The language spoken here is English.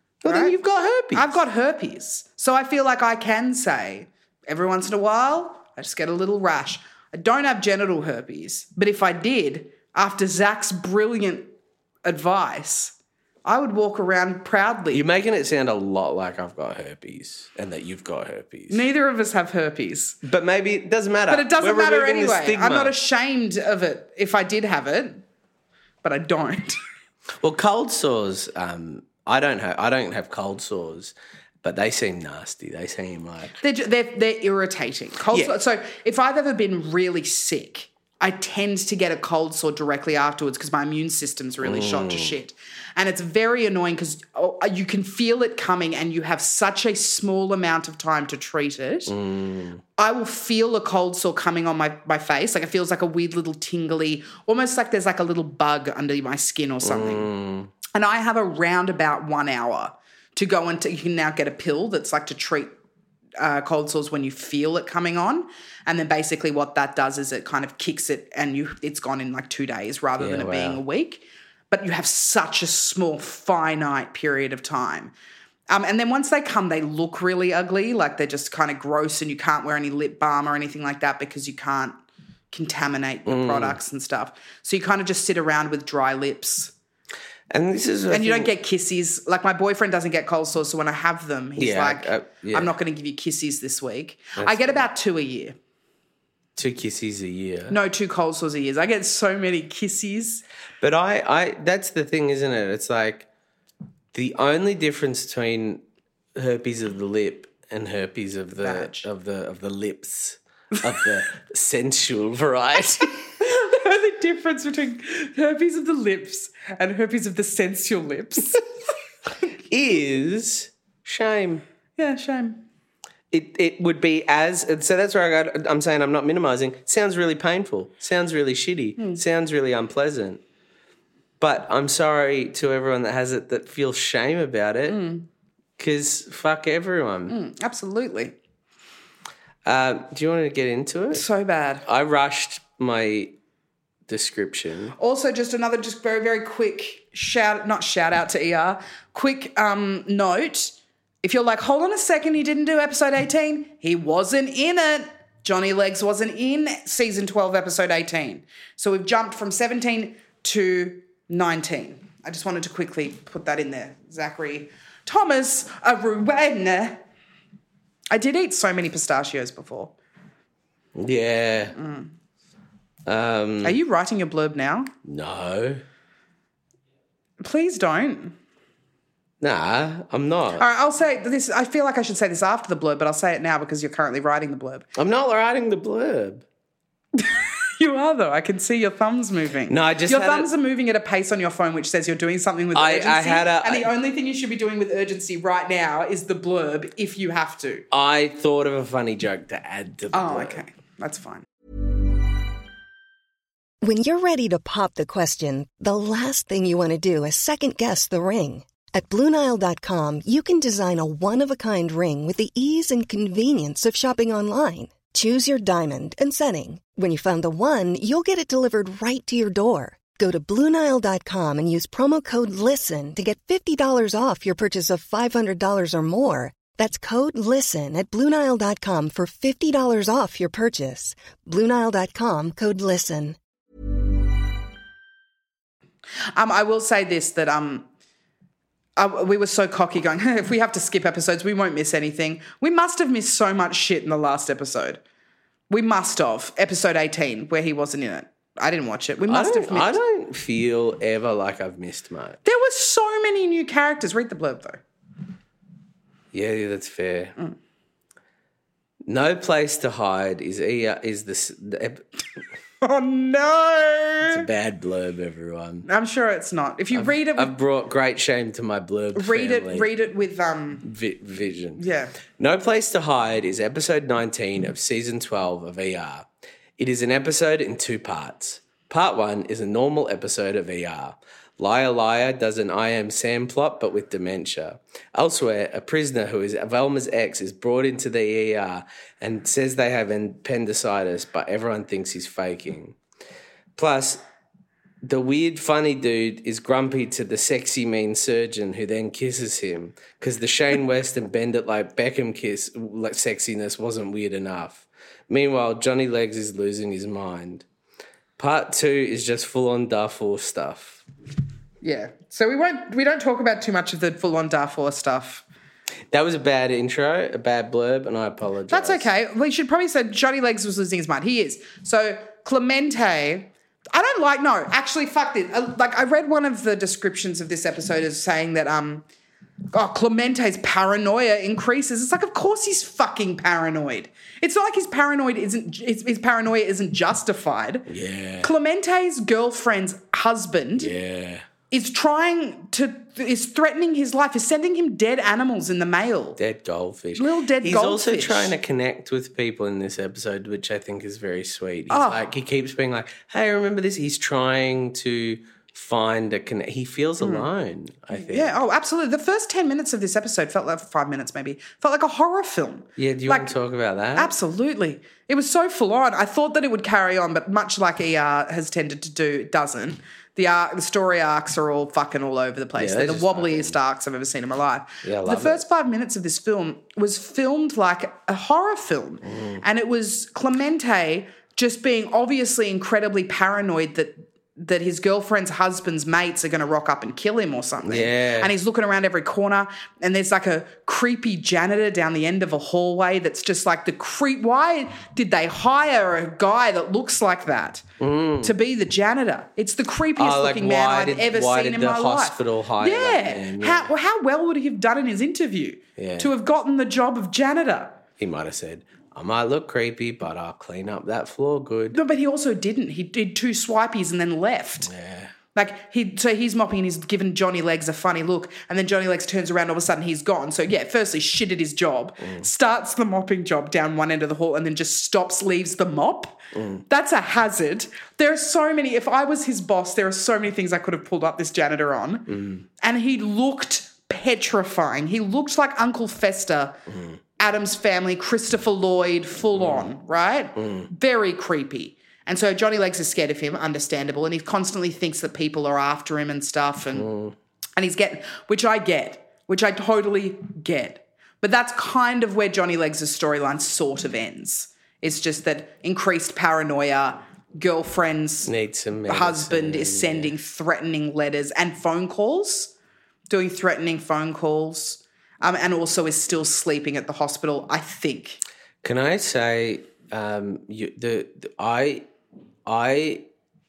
Well, right. then you've got herpes. I've got herpes. So I feel like I can say every once in a while, I just get a little rash. I don't have genital herpes, but if I did, after Zach's brilliant advice, I would walk around proudly. You're making it sound a lot like I've got herpes and that you've got herpes. Neither of us have herpes. but maybe it doesn't matter. But it doesn't We're matter removing the anyway. I'm stigma. not ashamed of it if I did have it, but I don't. Well, cold sores. Um, I don't have. I don't have cold sores, but they seem nasty. They seem like They're, ju- they're, they're irritating. Cold Yeah. sore. So if I've ever been really sick, I tend to get a cold sore directly afterwards because my immune system's really shot to shit. And it's very annoying because you can feel it coming and you have such a small amount of time to treat it. I will feel a cold sore coming on my, my face. Like it feels like a weird little tingly, almost like there's like a little bug under my skin or something. And I have around about one hour to go into. You can now get a pill that's like to treat uh, cold sores when you feel it coming on, and then basically what that does is it kind of kicks it, and you it's gone in like two days rather than it being a week. But you have such a small, finite period of time. Um, and then once they come, they look really ugly, like they're just kind of gross, and you can't wear any lip balm or anything like that because you can't contaminate your Mm. products and stuff. So you kind of just sit around with dry lips. And this is And you don't get kisses. Like my boyfriend doesn't get cold sores, so when I have them, he's Yeah, like, uh, yeah. "I'm not going to give you kisses this week." I get about two a year. two kisses a year. No, two cold sores a year. I get so many kisses. But I, I that's the thing, isn't it? It's like the only difference between herpes of the lip and herpes of the Badge. of the of the lips of the sensual variety. the only difference between herpes of the lips and herpes of the sensual lips. is shame. yeah, shame. It it would be as and so that's where I got. I'm saying I'm not minimizing. Sounds really painful. Sounds really shitty. Hmm. Sounds really unpleasant. But I'm sorry to everyone that has it that feels shame about Hmm. it, because fuck everyone. Absolutely. Uh, do you want to get into it? So bad. I rushed my description. Also, just another just very very quick shout not shout out to ER. Quick um, note: if you're like, hold on a second, he didn't do episode 18. He wasn't in it. Johnny Legs wasn't in season 12, episode 18. So we've jumped from 17 to 19. I just wanted to quickly put that in there. Zachary Thomas Aruena. I did eat so many pistachios before. Yeah. Hmm. Um, Are you writing your blurb now? no. Please don't. Nah, I'm not. All right, I'll say this. I feel like I should say this after the blurb, but I'll say it now because you're currently writing the blurb. I'm not writing the blurb. You are though. I can see your thumbs moving. No, I just your had thumbs a- are moving at a pace on your phone, which says you're doing something with I- I urgency. had a- and the I- only thing you should be doing with urgency right now is the blurb, if you have to. I thought of a funny joke to add to the Oh, blurb. okay, that's fine. When you're ready to pop the question, the last thing you want to do is second guess the ring. At Bluenile.com, you can design a one of a kind ring with the ease and convenience of shopping online. Choose your diamond and setting. When you find the one, you'll get it delivered right to your door. Go to Bluenile.com and use promo code LISTEN to get $50 off your purchase of $500 or more. That's code LISTEN at Bluenile.com for $50 off your purchase. Bluenile.com code LISTEN. Um, I will say this that um, I, we were so cocky going. if we have to skip episodes, we won't miss anything. We must have missed so much shit in the last episode. We must have episode eighteen where he wasn't in it. I didn't watch it. We I must have don't, missed. I don't feel ever like I've missed much. There were so many new characters. Read the blurb though. Yeah, yeah, that's fair. Mm. No place to hide is ER, is this the, ep- Oh it's a no! bad blurb, everyone. I'm sure it's not. If you read it, I've with, brought great shame to my blurb. read family it, read it with um, vi- vision. yeah. No Place to Hide is episode 19 of season 12 of ER. It is an episode in two parts. Part one is a normal episode of ER. Liar Liar does an I Am Sam plot but with dementia. Elsewhere, a prisoner who is Velma's ex is brought into the ER and says they have appendicitis, but everyone thinks he's faking. Plus, the weird, funny dude is grumpy to the sexy, mean surgeon who then kisses him because the Shane West and Bend It Like Beckham kiss like sexiness wasn't weird enough. Meanwhile, Johnny Legs is losing his mind. Part two is just full on Darfur stuff. Yeah. So we won't. We don't talk about too much of the full-on Darfur stuff. That was a bad intro, a bad blurb, and I apologize. That's okay. We should probably say Johnny Legs was losing his mind. He is. So Clemente. I don't like. No, actually, fuck this. Uh, Like I read one of the descriptions of this episode as saying that um. Oh, Clemente's paranoia increases. It's like, of course he's fucking paranoid. It's not like his paranoid isn't his, his paranoia isn't justified. Yeah. Clemente's girlfriend's husband Yeah. is trying to is threatening his life, is sending him dead animals in the mail. Dead goldfish. Little dead He's also goldfish. trying to connect with people in this episode, which I think is very sweet. He's Oh. like he keeps being like, "Hey, remember this?" He's trying to find a connect. He feels alone. I think. Hmm. Yeah, oh, absolutely. The first 10 minutes of this episode felt like five minutes, maybe, felt like a horror film. Yeah. Do you like, want to talk about that? Absolutely. It was so full on. I thought that it would carry on, but much like ER has tended to do, it doesn't. The, arc, the story arcs are all fucking all over the place. Yeah, They're they the just wobbliest arcs I've ever seen in my life. Yeah, I the love first five minutes of this film was filmed like a horror film. Mm. And it was Clemente just being obviously incredibly paranoid that that his girlfriend's husband's mates are going to rock up and kill him or something. Yeah. And he's looking around every corner, and there's like a creepy janitor down the end of a hallway that's just like the creep. Why did they hire a guy that looks like that to be the janitor? It's the creepiest Mm. Oh, like, looking man why I've did- ever why seen did in the my hospital life. hire yeah. that man? Yeah. How, well, how well would he have done in his interview Yeah. to have gotten the job of janitor? He might have said, I might look creepy, but I'll clean up that floor good. No, but he also didn't. He did two swipies and then left. Yeah. Like he, so he's mopping and he's given Johnny Legs a funny look, and then Johnny Legs turns around. All of a sudden, he's gone. So yeah, firstly, shit at his job, starts the mopping job down one end of the hall, and then just stops, leaves the mop. That's a hazard. There are so many. If I was his boss, there are so many things I could have pulled up this janitor on, and he looked petrifying. He looked like Uncle Fester. Adam's family, Christopher Lloyd, full on, right? Very creepy. And so Johnny Legs is scared of him, understandable, and he constantly thinks that people are after him and stuff, and and he's getting, which I get, which I totally get. But that's kind of where Johnny Legs' storyline sort of ends. It's just that increased paranoia, girlfriends, Need some medicine. husband is sending threatening letters and phone calls, doing threatening phone calls, um, and also is still sleeping at the hospital. I think. Can I say, um, you, the, the I I